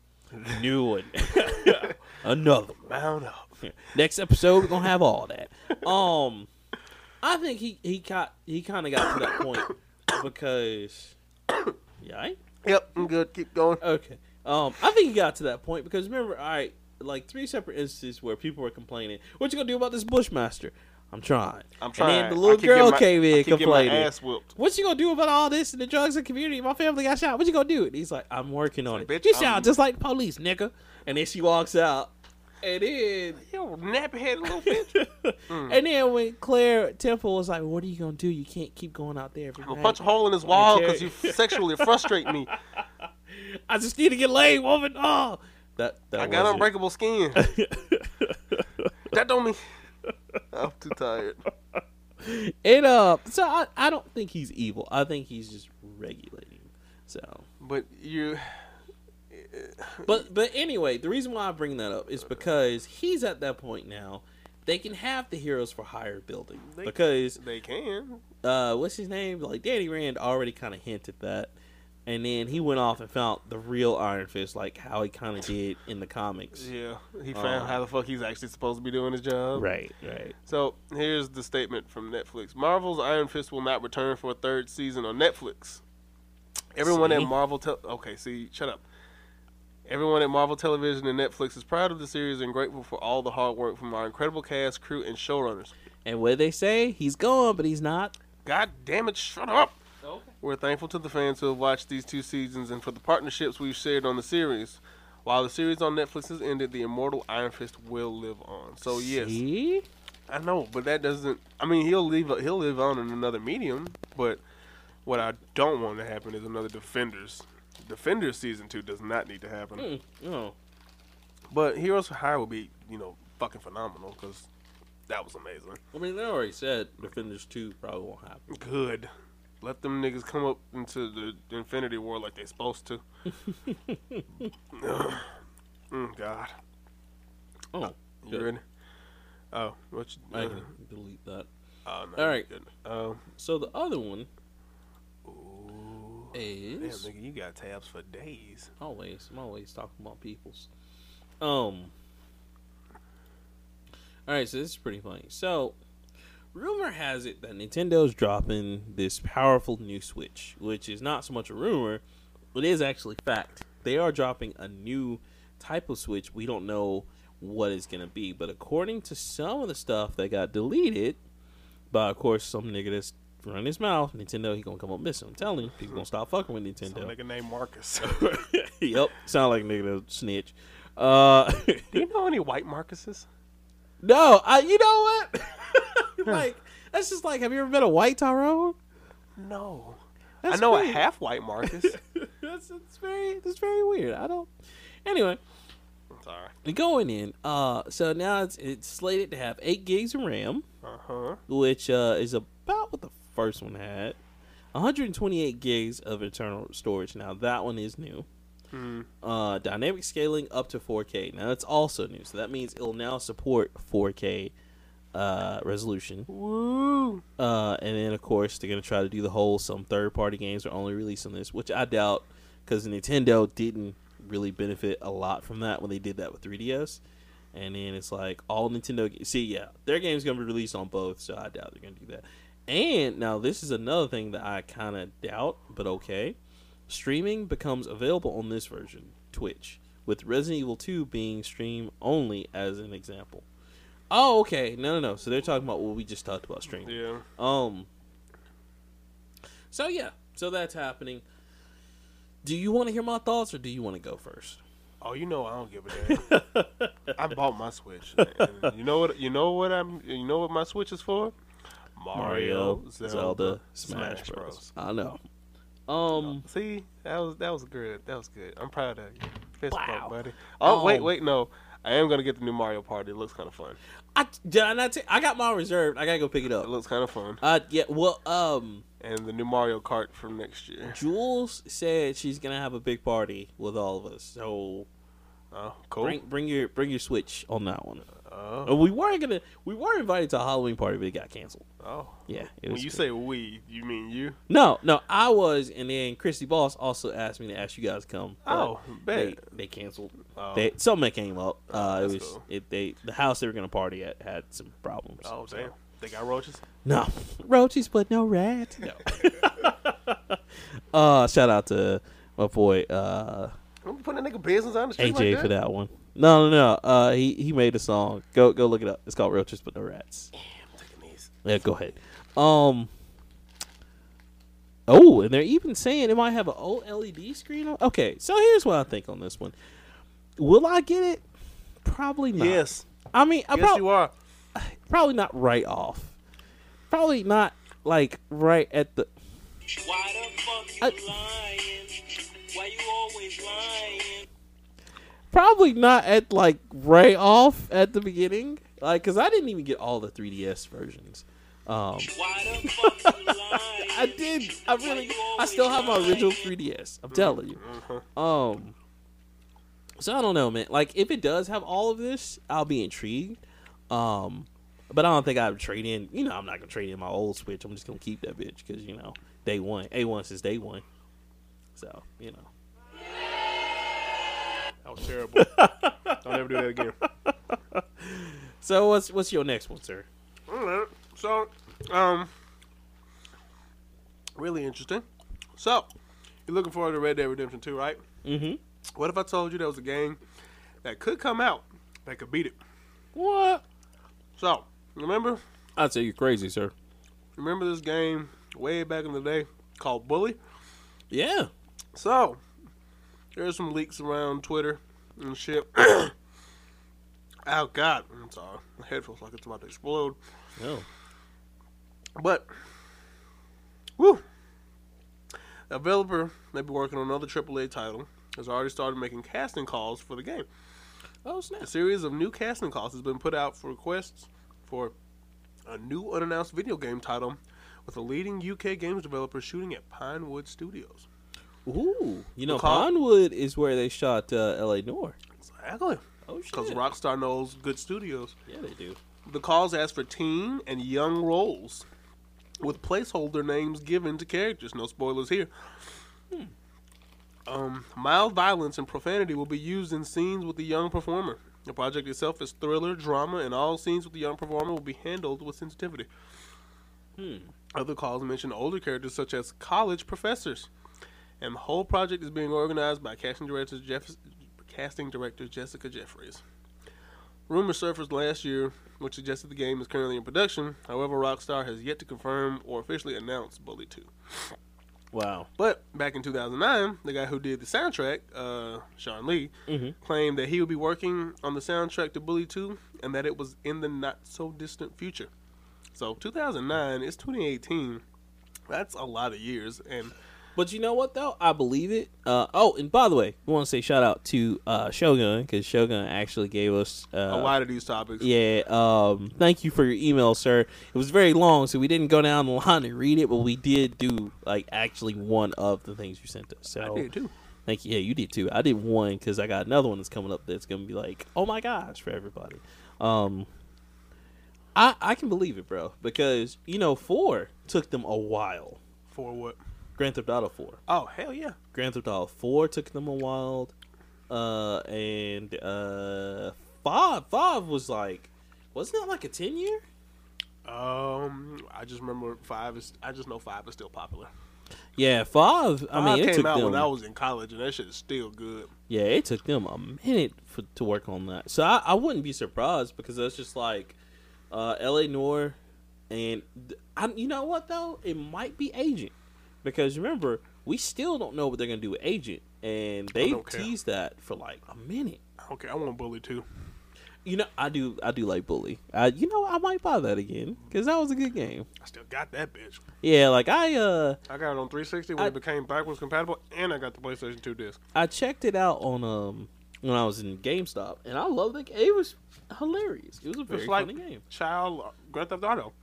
New one. Another one. mount up. Next episode, we're gonna have all that. Um, I think he he got he kind of got to that point because yeah, I- Yep, I'm good. Keep going. okay. Um, I think he got to that point because remember, all right, like three separate instances where people were complaining, "What you gonna do about this bushmaster?" I'm trying. I'm trying. And then the I little keep getting girl my- came in I keep getting my complaining. ass whooped. What you gonna do about all this and the drugs in the community? My family got shot. What you gonna do? And he's like, I'm working on it. Bitch, you sound I'm- just like the police, nigga. And then she walks out, and then Yo, nappy head little bitch. Mm. And then when Claire Temple was like, "What are you gonna do? You can't keep going out there every I'm gonna night. punch a hole in his wall Jerry. because you sexually frustrate me. I just need to get laid, woman." Oh, that that I got was unbreakable skin. that don't mean I'm too tired. it. It uh, so I, I don't think he's evil. I think he's just regulating. So, But you, but but anyway, the reason why I bring that up is because he's at that point now. They can have the heroes for hire building They- because they can. uh, what's his name? Like Danny Rand already kind of hinted that, and then he went off and found the real Iron Fist, like how he kind of did in the comics. Yeah, he found Uh. how the fuck he's actually supposed to be doing his job. Right, right. So here's the statement from Netflix: Marvel's Iron Fist will not return for a third season on Netflix. Everyone See? at Marvel, te- okay, see, shut up. Everyone at Marvel Television and Netflix is proud of the series and grateful for all the hard work from our incredible cast, crew, and showrunners. And what they say, he's gone, but he's not. God damn it, shut up! Okay. We're thankful to the fans who have watched these two seasons and for the partnerships we've shared on the series. While the series on Netflix has ended, the immortal Iron Fist will live on. So Oh, yes, See? I know, but that doesn't. I mean, he'll leave. He'll live on in another medium. But what I don't want to happen is another Defenders. Defenders season two does not need to happen. Mm, no. But Heroes for Hire will be, you know, fucking phenomenal because that was amazing. I mean, they already said Defenders 2 probably won't happen. Good. Let them niggas come up into the Infinity War like they supposed to. Ugh. mm, God, Oh, you good. ready? Oh, what you? I can delete that. oh, no, All right. you're good. Um, So the other one ooh. Oh, Damn, is nigga, you got tabs for days. always, I'm always talking about peoples. Um. All right, so this is pretty funny. So, rumor has it that Nintendo's dropping this powerful new Switch, which is not so much a rumor, it is actually fact. They are dropping a new type of Switch. We don't know what it's gonna be, but according to some of the stuff that got deleted, by of course some nigga that's running his mouth, Nintendo, he gonna come up missing. I'm telling you, people gonna stop fucking with Nintendo. Some nigga named Marcus. yep, sound like a nigga to snitch. Uh, Do you know any white Marcuses? no, I. You know what? like that's just like, have you ever met a white Tyrone? No. That's I know weird. a half white Marcus. that's, that's very that's very weird. I don't. Anyway, Sorry. going in. Uh, so now it's it's slated to have eight gigs of RAM, Uh huh. which uh is about what the first one had. 128 gigs of internal storage. Now that one is new. uh, dynamic scaling up to 4K. Now that's also new, so that means it'll now support 4K uh, resolution. Woo. Uh, and then of course they're gonna try to do the whole some third party games are only releasing this, which I doubt because Nintendo didn't really benefit a lot from that when they did that with 3DS. And then it's like all Nintendo ga- see yeah their game's gonna be released on both, so I doubt they're gonna do that. And now this is another thing that I kind of doubt, but okay. Streaming becomes available on this version, Twitch, with Resident Evil 2 being stream only as an example. Oh, okay. No, no, no. So they're talking about what we just talked about streaming. Yeah. Um. So yeah, so that's happening. Do you want to hear my thoughts, or do you want to go first? Oh, you know I don't give a damn. I bought my Switch. and you know what? You know what I'm. You know what my Switch is for? Mario, Zelda, Smash, Bros. I know. Um, See, that was that was good. That was good. I'm proud of you. Fist Wow. bump, buddy. Oh wait, Um, wait, no. I am gonna get the new Mario Party. It looks kind of fun. I did I not? ta- I got mine reserved. I gotta go pick it It up. looks kind of fun. Uh, yeah. Well, um, And the new Mario Kart from next year. Jules said she's gonna have a big party with all of us. So Oh, cool. bring bring your bring your Switch on that one. Uh, oh, we were gonna we were invited to a Halloween party, but it got canceled. oh. Yeah. It When was you good. say we, you mean you? no, no, I was, and then Christy Boss also asked me to ask you guys to come. but Oh, They, bet. they canceled. Oh, They, something that came up. Uh, it That's was cool. it, they the house they were gonna party at had some problems. oh so- damn. They got roaches. No. Roaches, but no rat. No. uh, shout out to my boy uh, I'm putting a nigga business on the street AJ like for that one. No, no, no. Uh, he he made a song. Go go look it up. It's called Roaches, but no rats. I'm taking these. Yeah, go ahead. Um. Oh, and they're even saying it might have an old LED E screen. On. Okay, so here's what I think on this one. Will I get it? Probably not. Yes, I mean, I yes, prob- you are. probably not right off. Probably not like right at the. Why the fuck you I- lying? Why you always lying? probably not at like right off at the beginning like because i didn't even get all the 3ds versions um Why the fuck you lying? i did i really i still have my original 3ds i'm telling you um so i don't know man like if it does have all of this i'll be intrigued um but i don't think i would trade in you know i'm not gonna trade in my old switch i'm just gonna keep that bitch because you know day one a1 since day one so you know That was terrible. Don't ever do that again. so what's what's your next one sir All right. So, um, really interesting. So, you're looking forward to Red Dead Redemption 2, right? mm-hmm What if I told you there was a game that could come out that could beat it? what So, remember, I'd say you're crazy, sir. remember this game way back in the day called Bully? Yeah. So, there's some leaks around Twitter and shit. oh, God. I'm sorry. My head feels like it's about to explode. No. But, woo! A developer may be working on another AAA title has already started making casting calls for the game. Oh A snap. series of new casting calls has been put out for requests for a new unannounced video game title with a leading UK games developer shooting at Pinewood Studios. Ooh. You know, Because- Pinewood is where they shot uh, L.A. Noir. Exactly. Oh shit. Because Rockstar knows good studios. Yeah, they do. The calls ask for teen and young roles with placeholder names given to characters. No spoilers here. Hmm. Um, mild violence and profanity will be used in scenes with the young performer. The project itself is thriller, drama, and all scenes with the young performer will be handled with sensitivity. Other calls mention older characters such as college professors. And the whole project is being organized by casting director, Jeff- casting director Jessica Jeffries. Rumors surfaced last year, which suggested the game is currently in production. However, Rockstar has yet to confirm or officially announce Bully 2. Wow. But back in 2009, the guy who did the soundtrack, uh, Sean Lee, Mhm. claimed that he would be working on the soundtrack to Bully 2 and that it was in the not so distant future. So 2009 is 2018. That's a lot of years, and But you know what though? I believe it. Uh, oh, and by the way, we want to say shout out to uh, Shogun because Shogun actually gave us uh, a lot of these topics. Yeah. Um. Thank you for your email, sir. It was very long, so we didn't go down the line and read it, but we did do like actually one of the things you sent us. So I did too. Thank you. Yeah, you did too. I did one because I got another one that's coming up that's gonna be like, oh my gosh, for everybody. Um, I I can believe it, bro, because you know four took them a while. For what? Grand Theft Auto four, Oh hell yeah! Grand Theft Auto four took them a while, uh, and uh, five five was like, wasn't that like a ten year? Um, I just remember five is. I just know five is still popular. Yeah, five. I mean, Five it came took out them. when I was in college, and that shit is still good. Yeah, it took them a minute for, to work on that. So I, I wouldn't be surprised because that's just like uh, L.A. Noir, and th- I, you know what though, it might be Agent because remember we still don't know what they're gonna do with Agent, and they don't care. teased that for like a minute. Okay, I want Bully too. You know, I do. I do like Bully. I, you know, I might buy that again because that was a good game. I still got that bitch. Yeah, like I uh I got it on 360 when I- it became backwards compatible, and I got the PlayStation 2 disc. I checked it out on um when I was in GameStop, and I loved it. It was hilarious. It was a very It's like funny game. child Grand Theft Auto.